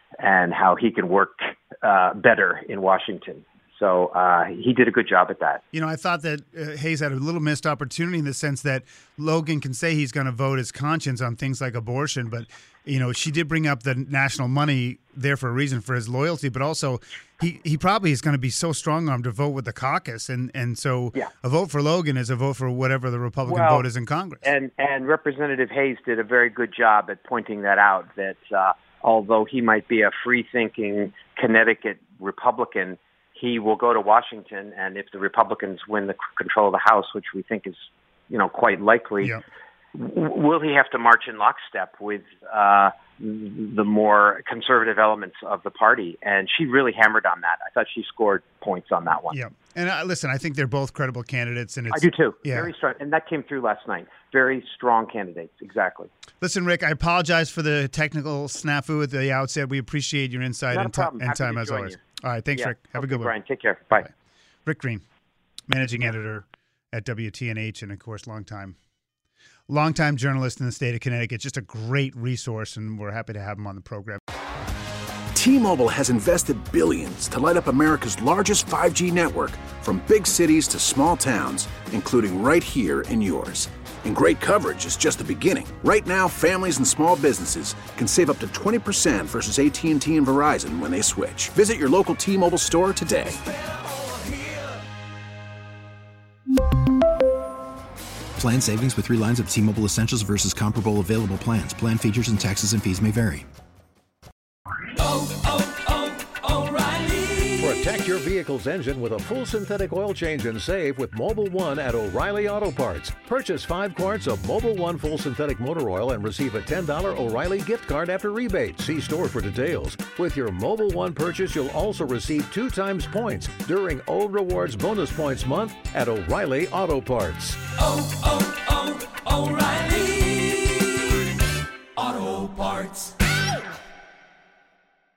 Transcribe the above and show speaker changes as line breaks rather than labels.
and how he can work uh, better in Washington. So uh, he did a good job at that.
You know, I thought that uh, Hayes had a little missed opportunity in the sense that Logan can say he's going to vote his conscience on things like abortion, but you know, she did bring up the national money there for a reason for his loyalty, but also he, he probably is going to be so strong armed to vote with the caucus, and and so
Yeah.
a vote for Logan is a vote for whatever the Republican
Well,
vote is in Congress.
And and Representative Hayes did a very good job at pointing that out. That uh, although he might be a free-thinking Connecticut Republican, he will go to Washington, and if the Republicans win the control of the House, which we think is, you know, quite likely,
yeah.
w- will he have to march in lockstep with uh, the more conservative elements of the party? And she really hammered on that. I thought she scored points on that one.
Yeah, and uh, listen, I think they're both credible candidates, and it's,
I do too.
Yeah.
Very strong, and that came through last night. Very strong candidates, exactly.
Listen, Rick, I apologize for the technical snafu at the outset. We appreciate your insight
Not
and,
problem.
and time as always.
you.
All right, thanks,
Yeah.
Rick. Have a good one.
Brian. Take care. Bye.
Rick Green, managing editor at WTNH, and of course, longtime, longtime journalist in the state of Connecticut. Just a great resource, and we're happy to have him on the program.
T-Mobile has invested billions to light up America's largest 5G network from big cities to small towns, including right here in yours. And great coverage is just the beginning. Right now, families and small businesses can save up to 20% versus AT&T and Verizon when they switch. Visit your local T-Mobile store today.
Plan savings with three lines of T Mobile Essentials versus comparable available plans. Plan features and taxes and fees may vary.
Protect your vehicle's engine with a full synthetic oil change and save with Mobil 1 at O'Reilly Auto Parts. Purchase five quarts of Mobil 1 full synthetic motor oil and receive a $10 O'Reilly gift card after rebate. See store for details. With your Mobil 1 purchase, you'll also receive two times points during O Rewards Bonus Points Month at O'Reilly Auto Parts. Oak Oak Oak O'Reilly Auto Parts.